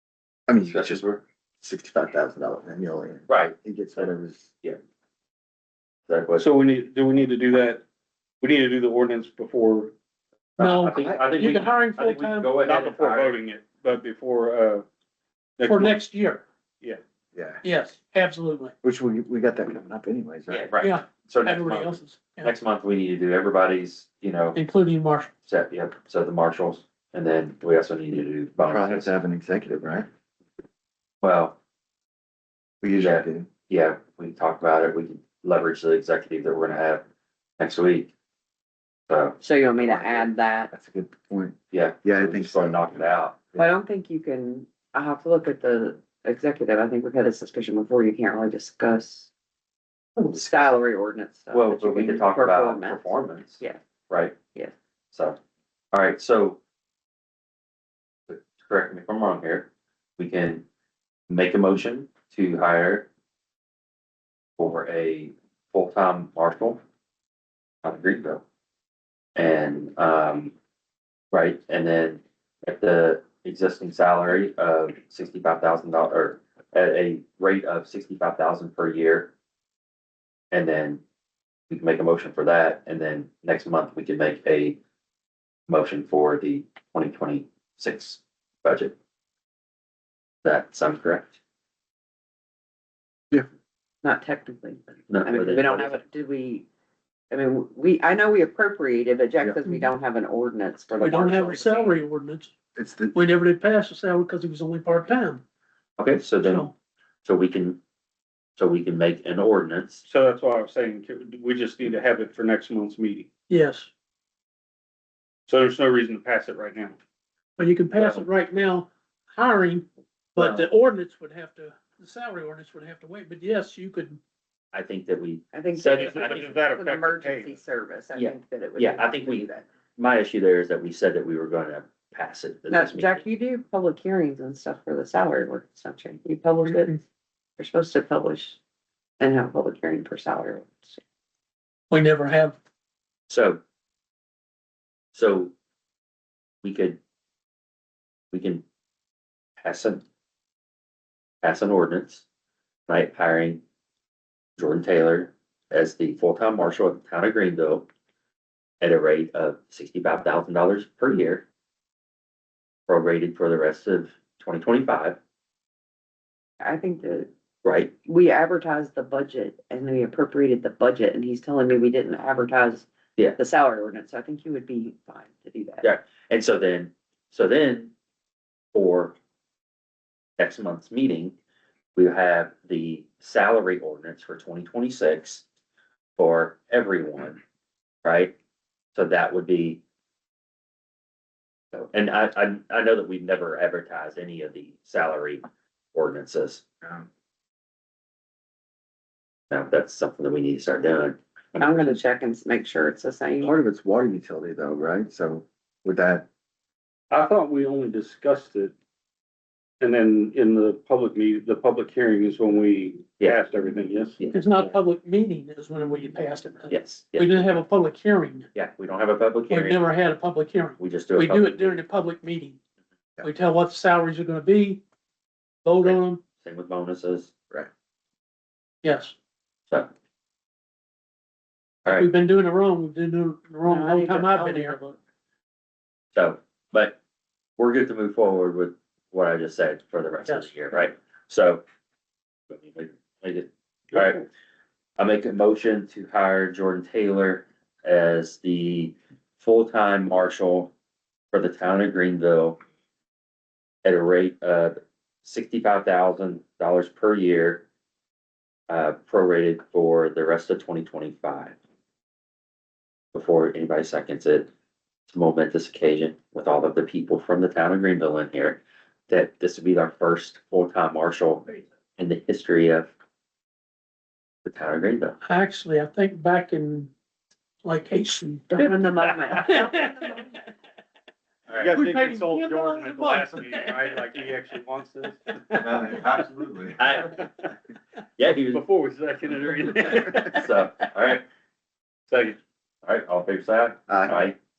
I mean, stretches were sixty-five thousand dollars annually. Right. He gets whatever's. Yeah. That was. So we need, do we need to do that? We need to do the ordinance before, No, I think- I think You we, can hire him I think we full-time go ahead not and before hire- voting it, but before, uh. for month. next year. Yeah, Yes, absolutely. which we, we got that coming up anyways, Yeah, right? right. Yeah, So next everybody month, else's, yeah, next month, we need to do everybody's, you know, including Marshall. set, yep, set the marshals. And then we also need to do Probably have bonuses. to have an executive, right? Well, We usually Yeah. do. yeah, we can talk about it. We can leverage the executive that we're gonna have next week. So, So you want me to add that? That's a good point. yeah. Yeah, I we're think just gonna so. Knock it out. Well, I don't think you can, I'll have to look at the executive. I think we've had this discussion before. You can't really discuss salary ordinance stuff. Well, but you but we can can talk about performance. performance. Yeah. Right? Yeah. So, all right, so. but Correct me if I'm wrong here, we can make a motion to hire. For a full-time marshal. Out of Greenville. And, um, right, and then at the existing salary of sixty-five thousand dollar, or at a rate of sixty-five thousand per year. And then we can make a motion for that, and then next month we can make a motion for the twenty twenty-six budget. That sounds correct? Not technically. No, I mean, we don't have it, did we? I mean, we, I know we appropriated, but Jack Yeah. says we don't have an ordinance for the We don't have a marshals. salary ordinance. It's the, We never did pass a salary because it was only part-time, Okay, so then, so. so we can, so we can make an ordinance, So that's why I was saying, we just need to have it for next month's meeting. Yes, So there's no reason to pass it right now. but you can pass it right now, hiring, but the ordinance would have to, the salary ordinance would have to wait, but yes, you could. I think that we, I think. So that does- it's does that An affect the pay? emergency service. I Yeah. think that it would. Yeah, I think we- my issue there is that we said that we were gonna pass it. at No, this Jack, meeting. you do public hearings and stuff for the salary ordinance, don't you? You publish it. Mm-hmm. You're supposed to publish and have a public hearing for salary. ordinance. We never have, So. So. We could. We can. Pass an. Pass an ordinance, right, hiring. Jordan Taylor as the full-time marshal of the town of Greenville. At a rate of sixty-five thousand dollars per year. Prorated for the rest of twenty twenty-five, I think that right? we advertised the budget and then we appropriated the budget and he's telling me we didn't advertise. Yeah. The salary ordinance. So I think you would be fine to do that. Yeah. And so then, so then, for next month's meeting, we have the salary ordinance for twenty twenty-six for everyone, right? So that would be. so- And I, I, I know that we've never advertised any of the salary ordinances. um, Now, that's something that we need to start doing. I'm gonna check and s- make sure it's the same. part of it's water utility though, right? So would that, I thought we only discussed it. And then in the public meet, the public hearing is when we Yeah. passed everything, yes? it's not a public meeting is when we passed it. Yes, We yeah, didn't have a public hearing. yeah, we don't have a public We've hearing, never had a public hearing. we just do. a We do public- it during the public meeting. We tell what the salaries are gonna be, vote on them, Same with bonuses, yes. so. All right. We've been doing it wrong, we've been doing it wrong the No, I whole need time to- I've I'll been need here. to look. So, but we're good to move forward with what I just said for the rest of the Yes. year, right? So. let me make- make it- All right, I make a motion to hire Jordan Taylor as the full-time marshal for the town of Greenville. At a rate of sixty-five thousand dollars per year. Uh, prorated for the rest of twenty twenty-five. Before anybody seconds it, it's a momentous occasion with all of the people from the town of Greenville in here. That this would be our first full-time marshal in the history of the town of Greenville. Actually, I think back in like eighteen. Don't win the moment. You guys We did paid consult him Jordan at the $100 last meeting, right? Like he actually wants this? absolutely. I, yeah, he was, Before we seconded or anything. so, all right, Second. all right, all fair side, Uh, aye,